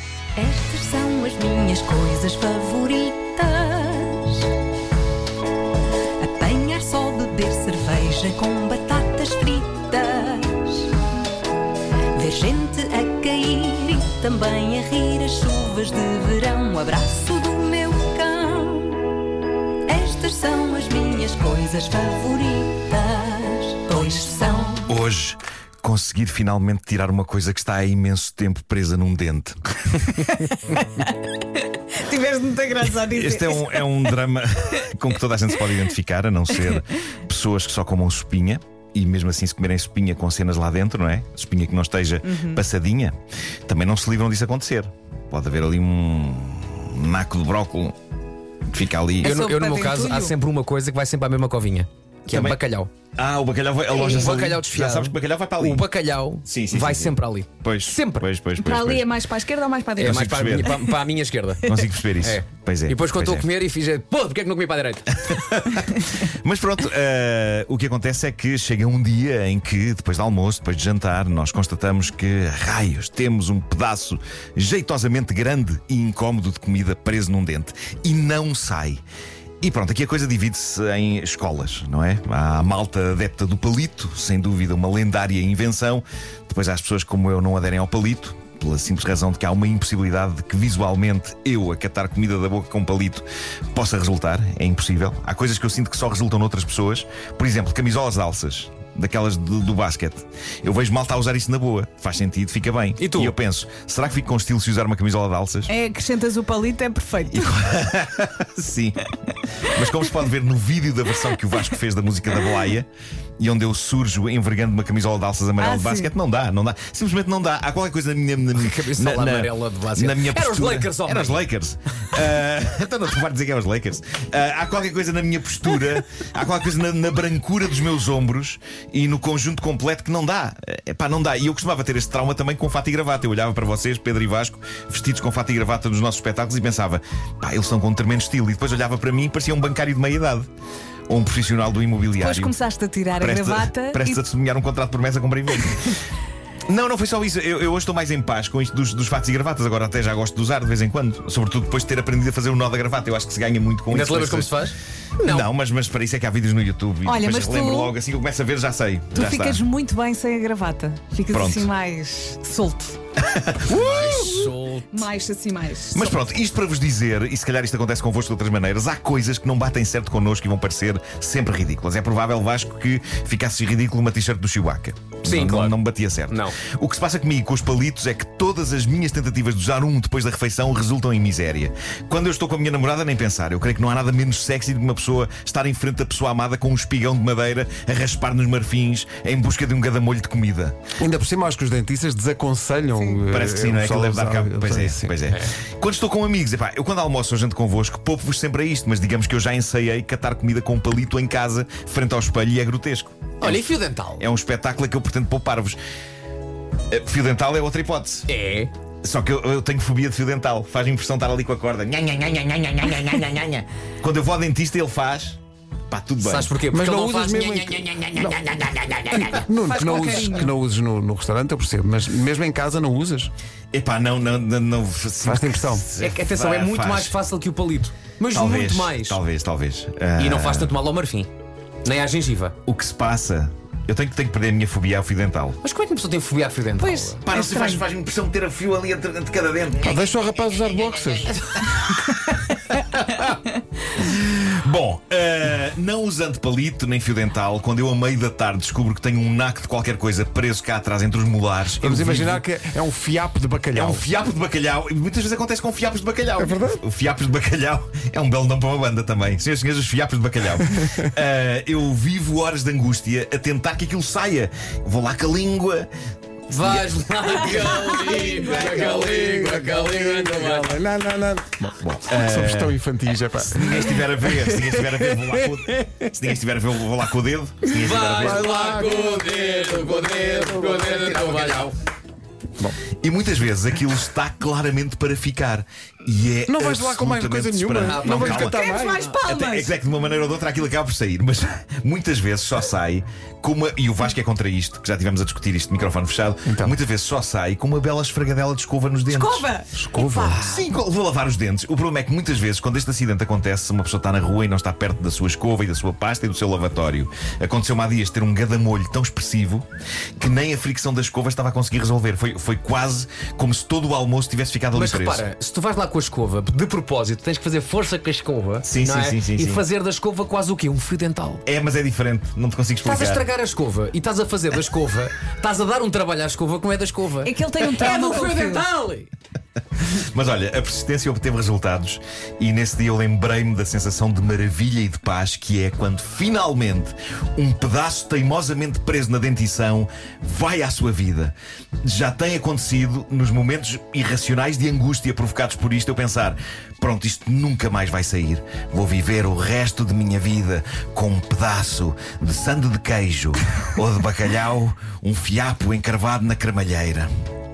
Estas são as minhas coisas favoritas: apanhar só, beber cerveja com batatas fritas, ver gente a cair e também a rir as chuvas de verão. O abraço do meu cão. Estas são as minhas coisas favoritas, pois são. Hoje conseguir finalmente tirar uma coisa que está há imenso tempo presa num dente. Tiveste muita graça a dizer. Este é um, é um drama com que toda a gente se pode identificar, a não ser pessoas que só comam espinha. E mesmo assim, se comerem espinha com cenas lá dentro, não é? Espinha que não esteja passadinha, também não se livram disso acontecer. Pode haver ali um naco de brócolo que fica ali. Eu, no- sopa eu, no de meu caso, há entulho. sempre uma coisa que vai sempre à mesma covinha, que Também- é o bacalhau. É, Ah, o bacalhau vai. A loja O sabe- bacalhau desfiado. Já sabes que o bacalhau vai para ali. O bacalhau Sim, sim, vai sim, sim. sempre ali. Pois, Sempre. Pois, pois, pois, Para ali pois. é mais para a esquerda ou mais para a É direita? Consigo mais para a, minha, perceber. para, para a minha esquerda. Consigo perceber isso. É. Pois é. E depois, quando pois estou é. a comer, e fiz: pô, porque é que não comi para a direita? Mas pronto, eh, o que acontece é que chega um dia em que, depois de almoço, depois de jantar, nós constatamos que, raios, temos um pedaço jeitosamente grande e incómodo de comida preso num dente e não sai. E pronto, aqui a coisa divide-se em escolas, não é? Há a malta adepta do palito, sem dúvida uma lendária invenção. Depois há as pessoas que, como eu não aderem ao palito, pela simples razão de que há uma impossibilidade de que visualmente eu a catar comida da boca com um palito possa resultar. É impossível. Há coisas que eu sinto que só resultam noutras pessoas. Por exemplo, camisolas de alças. Daquelas do, do basquete. Eu vejo malta a usar isso na boa. Faz sentido, fica bem. E tu? eu penso, será que fico com estilo se usar uma camisola de alças? É, acrescentas o palito, é perfeito. Sim. Mas como se pode ver no vídeo da versão que o Vasco fez da música da Blaia, e onde eu surjo envergando uma camisola de alças amarela Ah, de sim. basquete, não dá, não dá. Simplesmente não dá. Há qualquer coisa na minha. Na, minha- Camisola na- na- amarela de basquete. Na minha Era os postura. Lakers, homem. Era os Lakers. Ah, então não te vai dizer que é os Lakers. Ah, há qualquer coisa na minha postura, há qualquer coisa na, na brancura dos meus ombros e no conjunto completo que não dá. É pá, não dá. E eu costumava ter este trauma também com fato e gravata. Eu olhava para vocês, Pedro e Vasco, vestidos com fato e gravata nos nossos espetáculos e pensava, pá, eles estão com um tremendo estilo. E depois olhava para mim e parecia um bancário de meia idade ou um profissional do imobiliário. Depois começaste a tirar a Presta- gravata Prestes a testemunhar um contrato de promessa compra e venda. Não, não foi só isso. Eu, eu hoje estou mais em paz com isto dos, dos fatos e gravatas. Agora até já gosto de usar de vez em quando. Sobretudo depois de ter aprendido a fazer o nó da gravata. Eu acho que se ganha muito com Ainda isso. te lembras como se é. faz? Não, mas, mas para isso é que há vídeos no YouTube. Olha, e depois mas tu- lembro logo, assim que eu começo a ver, já sei. e tu já ficas está. muito bem sem a gravata. Ficas Pronto. assim mais solto. Sou- Mais assim mais. Mas pronto, isto para vos dizer, e se calhar isto acontece convosco de outras maneiras, há coisas que não batem certo connosco e vão parecer sempre ridículas. É provável, Vasco, que ficasse ridículo uma t-shirt do Chewbacca. Sim, não, claro. não me batia certo. Não. O que se passa comigo com os palitos é que todas as minhas tentativas de usar um depois da refeição resultam em miséria. Quando eu estou com a minha namorada, nem pensar. Eu creio que não há nada menos sexy do que uma pessoa estar em frente da pessoa amada com um espigão de madeira a raspar nos marfins em busca de um gadamolho de comida. Ainda por cima, acho que os dentistas desaconselham. eh, Parece que sim, o não é? Que pessoal deve a dar usar- cabo. eu Pois é, sei, sim. pois é. Quando estou com amigos, epá, eu quando almoço ou janto convosco, poupo-vos sempre a isto, mas digamos que eu já ensaiei catar comida com um palito em casa, frente ao espelho, e é grotesco. Olha, e fio dental? É um espetáculo a que eu pretendo poupar-vos. Eh, Fio dental é outra hipótese. É. Só que eu, eu tenho fobia de fio dental. Faz-me impressão estar ali com a corda. Nha, nha, nha, nha, nha, nha, nha, nha, nha, nha, nha. Quando eu vou ao dentista, ele faz. Pá, tudo bem. Sabes porquê? Mas Porque não ele usas faz- mesmo em. Nuno, Faz que não, com uses, carinho. que não uses no, no restaurante, eu percebo, mas mesmo em casa não usas. Epá, não, não, não. não assim, Faz-te impressão. É que, atenção, é Faz. muito mais fácil que o palito. Mas Talvez, muito mais. Talvez, talvez. E Ah, não faz tanto mal ao marfim, nem à gengiva. O que se passa? Eu tenho, que- tenho que perder a minha fobia ao fio dental. Mas como é que uma pessoa tem fobia a fio dental? Pois, Pá, é não sei, faz- estranho. faz-me impressão de ter a fio ali entre, entre cada dente. Pá, deixa o rapaz usar boxers. Bom, eh, não usando palito nem fio dental, quando eu a meio da tarde descubro que tenho um naco de qualquer coisa preso cá atrás entre os molares. Vamos eu vivo- imaginar que é um fiapo de É bacalhau. um fiapo de bacalhau. E muitas vezes acontece com fiapos de bacalhau. É verdade. O fiapos de bacalhau é um belo nome para uma banda também. Senhoras e senhores, os fiapos de bacalhau. Ah, eu vivo horas de angústia a tentar que aquilo saia. Vou lá com a língua. Vais lá, Galingo, Galingo, Galingo, anda lá. Não, não, não. Somos tão infantis, é pá. Se ninguém estiver a ver, se ninguém estiver a ver, vou lá com o dedo. Se ninguém estiver a ver, vou lá com o dedo. Se ninguém estiver a ver. Vais lá com o dedo, com o dedo, com o dedo, com o bacalhau. E muitas vezes aquilo está claramente para ficar. E é Não vais lá com mais coisa absolutamente nenhuma. desesperante. não vais calma. cantar Queremos mais Até, é palmas! que de uma maneira ou de outra aquilo acaba por sair, mas muitas vezes só sai com uma. E o Vasco é contra isto, que já tivemos a discutir isto de microfone fechado. Então. Muitas vezes só sai com uma bela esfragadela de escova nos dentes. Escova! Escova. Sim, co- vou lavar os dentes. O problema é que muitas vezes, quando este acidente acontece, uma pessoa está na rua e não está perto da sua escova e da sua pasta e do seu lavatório. Aconteceu-me há dias ter um gadamolho tão expressivo que nem a fricção da escova estava a conseguir resolver. Foi, foi quase como se todo o almoço tivesse ficado ali Mas preso. repara, se tu vais lá com a escova, de propósito, tens que fazer força com a escova Sim, não sim, é? sim, sim, e sim. fazer da escova quase o quê? Um fio dental. É, mas é diferente, não te consigo explicar. Estás a estragar a escova e estás a fazer da escova, estás a dar um trabalho à escova como é da escova. É que ele tem um trauma com o fio. Mas olha, a persistência obteve resultados e nesse dia eu lembrei-me da sensação de maravilha e de paz que é quando finalmente um pedaço teimosamente preso na dentição vai à sua vida. Já tem acontecido nos momentos irracionais de angústia provocados por isto eu pensar: pronto, isto nunca mais vai sair. Vou viver o resto de minha vida com um pedaço de sando de queijo ou de bacalhau, um fiapo encarvado na cremalheira.